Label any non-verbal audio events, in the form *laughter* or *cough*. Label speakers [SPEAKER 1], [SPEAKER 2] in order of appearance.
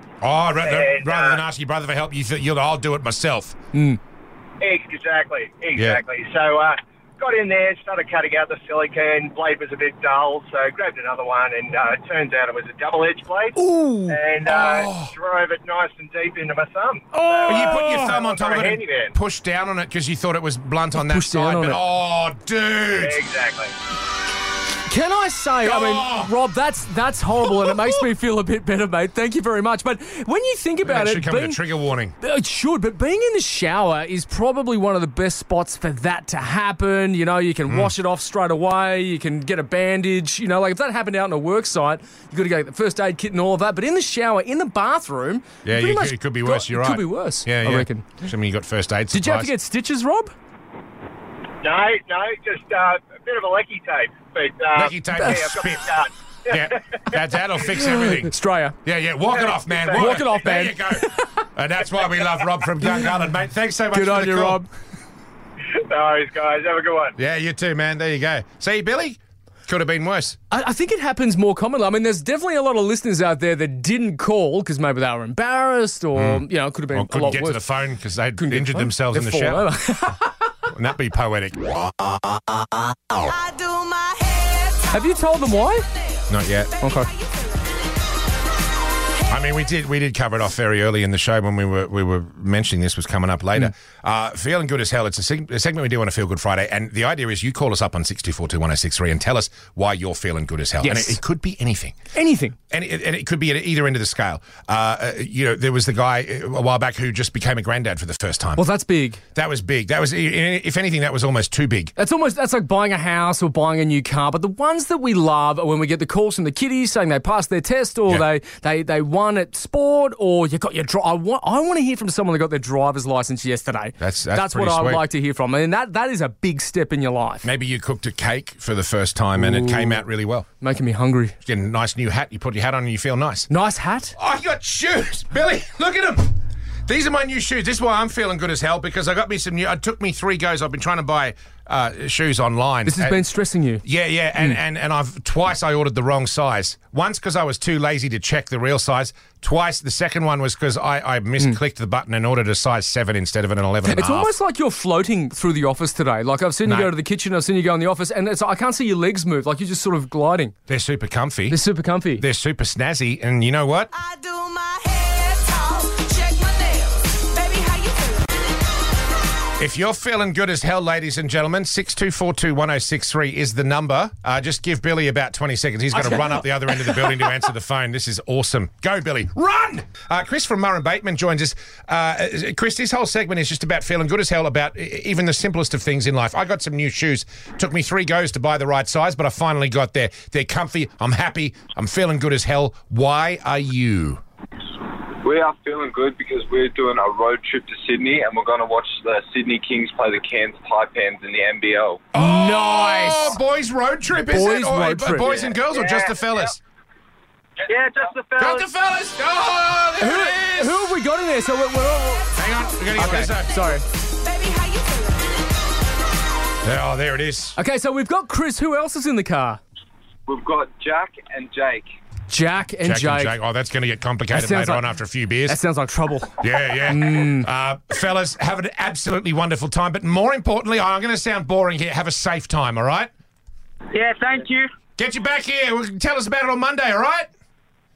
[SPEAKER 1] Oh, ra- ra-
[SPEAKER 2] And,
[SPEAKER 1] rather than
[SPEAKER 2] uh,
[SPEAKER 1] ask your brother for help, you th- you'll I'll do it myself.
[SPEAKER 2] Exactly, exactly. So uh, got in there, started cutting out the silicon. Blade was a bit dull, so grabbed another one, and uh, it turns out it was a double-edged blade.
[SPEAKER 3] Ooh.
[SPEAKER 2] And uh,
[SPEAKER 1] Oh.
[SPEAKER 2] drove it nice and deep into my thumb.
[SPEAKER 3] Oh.
[SPEAKER 1] But you put your thumb on top of it
[SPEAKER 2] Handy man.
[SPEAKER 1] and pushed down on it because you thought it was blunt on that
[SPEAKER 3] Pushed down
[SPEAKER 1] side.
[SPEAKER 3] on
[SPEAKER 1] But
[SPEAKER 3] it.
[SPEAKER 1] oh, dude,
[SPEAKER 2] Exactly.
[SPEAKER 3] Can I say, I
[SPEAKER 1] Oh.
[SPEAKER 3] mean, Rob, that's that's horrible, and it makes me feel a bit better, mate. Thank you very much. But when you think about
[SPEAKER 1] that
[SPEAKER 3] it,
[SPEAKER 1] should come with
[SPEAKER 3] being-
[SPEAKER 1] a trigger warning.
[SPEAKER 3] It should, but being in the shower is probably one of the best spots for that to happen. You know, you
[SPEAKER 1] Hmm.
[SPEAKER 3] can wash it off straight away. You can get a bandage. You know, like if that happened out on a work site, you've got to go get the first aid kit and all of that. But in the shower, in the bathroom,
[SPEAKER 1] Yeah,
[SPEAKER 3] pretty
[SPEAKER 1] you
[SPEAKER 3] much
[SPEAKER 1] could, it could be
[SPEAKER 3] got-
[SPEAKER 1] worse. you're
[SPEAKER 3] it
[SPEAKER 1] right.
[SPEAKER 3] could be worse,
[SPEAKER 1] Yeah,
[SPEAKER 3] I
[SPEAKER 1] yeah.
[SPEAKER 3] reckon.
[SPEAKER 1] So, I mean, you got first aid.
[SPEAKER 3] Did you have to get
[SPEAKER 1] supplies.
[SPEAKER 3] stitches, Rob?
[SPEAKER 2] No, no, just uh, a bit of a lecky tape. But, uh,
[SPEAKER 1] Lecky tape and
[SPEAKER 2] yeah, I've got
[SPEAKER 1] spit.
[SPEAKER 2] the scar.
[SPEAKER 1] Yeah, that,
[SPEAKER 3] *laughs*
[SPEAKER 1] that'll fix everything.
[SPEAKER 3] Australia.
[SPEAKER 1] Yeah, yeah. Walk it off, man.
[SPEAKER 3] Walk it off, man.
[SPEAKER 1] There you go. and that's why we love Rob from Dunk Island, mate. Thanks so much.
[SPEAKER 3] Good
[SPEAKER 1] for
[SPEAKER 3] on
[SPEAKER 1] the
[SPEAKER 3] you,
[SPEAKER 1] call.
[SPEAKER 3] Rob.
[SPEAKER 2] No worries, guys. Have a good one.
[SPEAKER 1] Yeah, you too, man. There you go. See, Billy, could have been worse.
[SPEAKER 3] I, I think it happens more commonly. I mean, there's definitely a lot of listeners out there that didn't call because maybe they were embarrassed or, you know, it could have been
[SPEAKER 1] Hmm. Or
[SPEAKER 3] a
[SPEAKER 1] couldn't
[SPEAKER 3] lot
[SPEAKER 1] get
[SPEAKER 3] worse.
[SPEAKER 1] to the phone because they
[SPEAKER 3] Couldn't get
[SPEAKER 1] injured
[SPEAKER 3] phone.
[SPEAKER 1] themselves in
[SPEAKER 3] They've
[SPEAKER 1] the shower.
[SPEAKER 3] fallen over.
[SPEAKER 1] Wouldn't that be poetic?
[SPEAKER 4] I do my hair.
[SPEAKER 3] Have you told them why?
[SPEAKER 1] Not yet.
[SPEAKER 3] Okay.
[SPEAKER 1] I mean, we did we did cover it off very early in the show when we were we were mentioning this was coming up later.
[SPEAKER 3] Mm.
[SPEAKER 1] Uh, feeling good as hell. It's a, seg- a segment we do on a Feel Good Friday, and the idea is you call us up on six two four two one zero six three and tell us why you're feeling good as hell. And
[SPEAKER 3] Yes.
[SPEAKER 1] it, it could be anything.
[SPEAKER 3] Anything.
[SPEAKER 1] And it, and it could be at either end of the scale. Uh, uh, you know, there was the guy uh, a while back who just became a granddad for the first time.
[SPEAKER 3] Well, that's big.
[SPEAKER 1] that was big. That was, i- i- if anything, that was almost too big.
[SPEAKER 3] That's almost that's like buying a house or buying a new car. But the ones that we love are when we get the calls from the kiddies saying they passed their test or
[SPEAKER 1] Yeah.
[SPEAKER 3] they, they they won at sport or you got your dri I want I want to hear from someone that got their driver's license yesterday.
[SPEAKER 1] That's- that's
[SPEAKER 3] what
[SPEAKER 1] pretty
[SPEAKER 3] I would
[SPEAKER 1] sweet.
[SPEAKER 3] like to hear from. And that that is a big step in your life,
[SPEAKER 1] Maybe you cooked a cake for the first time and it came out really well.
[SPEAKER 3] making me hungry.
[SPEAKER 1] You get a nice new hat. You put your hat on and you feel nice.
[SPEAKER 3] Nice hat.
[SPEAKER 1] *laughs* Oh, you got shoes, Billy. Look at them. These are my new shoes. This is why I'm feeling good as hell because I got me some new. It took me three goes. I've been trying to buy uh, shoes online.
[SPEAKER 3] This has
[SPEAKER 1] And-
[SPEAKER 3] been stressing you.
[SPEAKER 1] Yeah, yeah,
[SPEAKER 3] Hmm.
[SPEAKER 1] and, and and I've twice I ordered the wrong size. Once because I was too lazy to check the real size. Twice the second one was because I, I misclicked the button and ordered a size seven instead of an eleven. and a
[SPEAKER 3] Hmm. It's
[SPEAKER 1] half.
[SPEAKER 3] almost like you're floating through the office today. Like I've seen you
[SPEAKER 1] No.
[SPEAKER 3] go to the kitchen, I've seen you go in the office, and it's I can't see your legs move. Like you're just sort of gliding.
[SPEAKER 1] they're super comfy.
[SPEAKER 3] They're super comfy.
[SPEAKER 1] they're super snazzy, and you know what?
[SPEAKER 4] I do my hair talk, check my nails. Baby, how you doing?
[SPEAKER 1] If you're feeling good as hell, ladies and gentlemen, six two four two one zero six three is the number. Uh, just give Billy about twenty seconds. He's going to run up the other end of the building to answer the phone. This is awesome. Go, Billy, run! Uh, Chris from Murray Bateman joins us. Uh, Chris, this whole segment is just about feeling good as hell about e- even the simplest of things in life. I got some new shoes. Took me three goes to buy the right size, but I finally got there. They're comfy. I'm happy. I'm feeling good as hell. Why are you?
[SPEAKER 5] We are feeling good because we're doing a road trip to Sydney and we're going to watch the Sydney Kings play the Cairns Taipans in the NBL.
[SPEAKER 1] Oh, boys road trip, is
[SPEAKER 3] Boys
[SPEAKER 1] it? Or- uh,
[SPEAKER 3] road trip.
[SPEAKER 1] Boys and girls, or just the
[SPEAKER 2] Yeah,
[SPEAKER 1] fellas?
[SPEAKER 2] Yeah, just the fellas.
[SPEAKER 1] Just the fellas. Oh, there it
[SPEAKER 3] Who,
[SPEAKER 1] is.
[SPEAKER 3] who have we got in there? So we're, we're all.
[SPEAKER 1] Hang on, we're gonna get
[SPEAKER 3] Okay,
[SPEAKER 1] this out.
[SPEAKER 3] sorry.
[SPEAKER 4] Baby, how you doing?
[SPEAKER 1] Oh, there it is.
[SPEAKER 3] Okay, so we've got Chris. Who else is in the car?
[SPEAKER 5] We've got Jack and Jake.
[SPEAKER 3] Jack and
[SPEAKER 1] Jack
[SPEAKER 3] Jake.
[SPEAKER 1] and Jake. Oh, that's going to get complicated
[SPEAKER 3] That sounds
[SPEAKER 1] later on
[SPEAKER 3] like-
[SPEAKER 1] after a few beers.
[SPEAKER 3] That sounds mm. like trouble.
[SPEAKER 1] yeah, yeah. Uh, fellas, have an absolutely wonderful time. But more importantly, I'm going to sound boring here. Have a safe time, all right?
[SPEAKER 2] Yeah, thank you.
[SPEAKER 1] Get you back here. We'll tell us about it on Monday, all right?